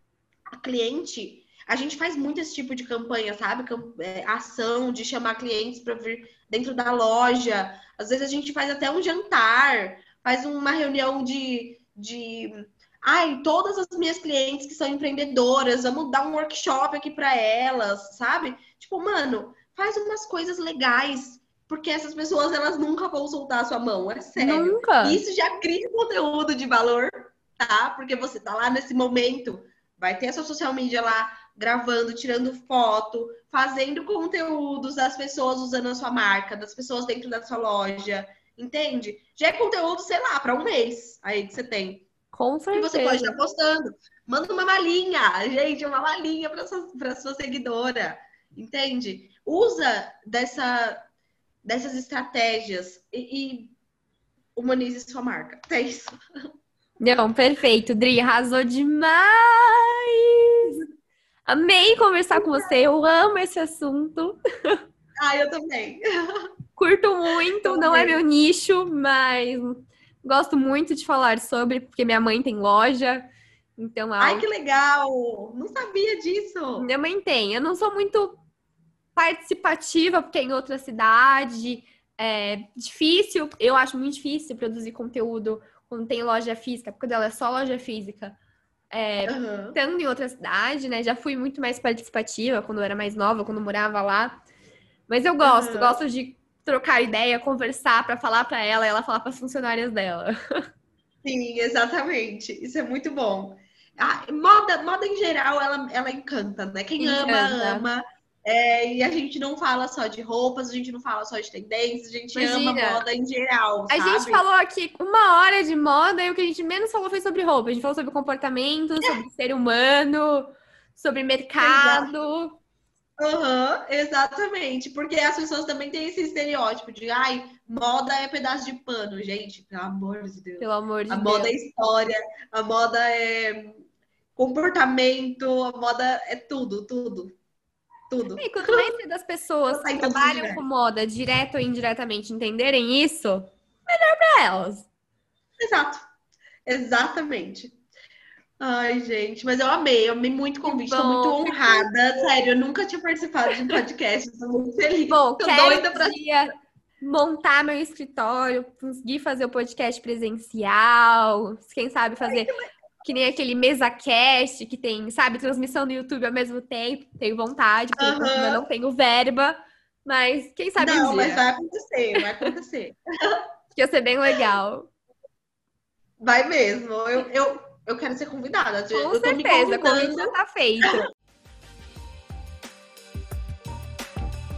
a cliente, a gente faz muito esse tipo de campanha, sabe? É, ação de chamar clientes para vir dentro da loja. Às vezes a gente faz até um jantar, faz uma reunião de, de ai, todas as minhas clientes que são empreendedoras, vamos dar um workshop aqui para elas, sabe? Tipo, mano, faz umas coisas legais, porque essas pessoas elas nunca vão soltar a sua mão, é sério. Nunca. Isso já cria conteúdo de valor, tá? Porque você tá lá nesse momento, vai ter a sua social media lá gravando, tirando foto, fazendo conteúdos das pessoas usando a sua marca, das pessoas dentro da sua loja, entende? Já é conteúdo, sei lá, para um mês aí que você tem. Com certeza. E você pode estar postando. Manda uma malinha, gente, uma malinha para sua, pra sua seguidora, entende? usa dessa, dessas estratégias e, e humanize sua marca. É isso. Não, perfeito. Dri, arrasou demais! Amei conversar com você, eu amo esse assunto. Ah, eu também. Curto muito, não é meu nicho, mas gosto muito de falar sobre, porque minha mãe tem loja. Então, Ai, que legal! Não sabia disso. Minha mãe tem. Eu não sou muito participativa, porque é em outra cidade. É difícil, eu acho muito difícil produzir conteúdo quando tem loja física, porque dela é só loja física. É, uhum. Estando em outra cidade, né? Já fui muito mais participativa quando eu era mais nova, quando morava lá. Mas eu gosto, uhum. gosto de trocar ideia, conversar para falar para ela e ela falar para as funcionárias dela. Sim, exatamente. Isso é muito bom. Moda, moda em geral, ela, ela encanta, né? Quem encanta. ama, ama. É, e a gente não fala só de roupas, a gente não fala só de tendências, a gente Imagina. ama moda em geral. Sabe? A gente falou aqui uma hora de moda e o que a gente menos falou foi sobre roupa. A gente falou sobre comportamento, é. sobre ser humano, sobre mercado. Uhum, exatamente, porque as pessoas também têm esse estereótipo de ai, moda é pedaço de pano, gente, pelo amor de Deus. Pelo amor de a Deus. Moda é história, a moda é comportamento, a moda é tudo, tudo. Tudo. E quanto mais das pessoas que trabalham com moda, direto ou indiretamente, entenderem isso, melhor para elas. Exato. Exatamente. Ai, gente, mas eu amei, eu amei muito o convite, estou muito honrada. Sério, eu nunca tinha participado de um podcast, estou muito feliz. Bom, tô doida pra... dia montar meu escritório, conseguir fazer o podcast presencial, quem sabe fazer que nem aquele mesa cast que tem, sabe, transmissão no YouTube ao mesmo tempo. Tenho vontade, porque uhum. ainda não tenho verba, mas quem sabe Não, um mas vai acontecer, vai acontecer. Ia ser bem legal. Vai mesmo. Eu, eu, eu quero ser convidada. Com eu certeza, a convite já tá feito.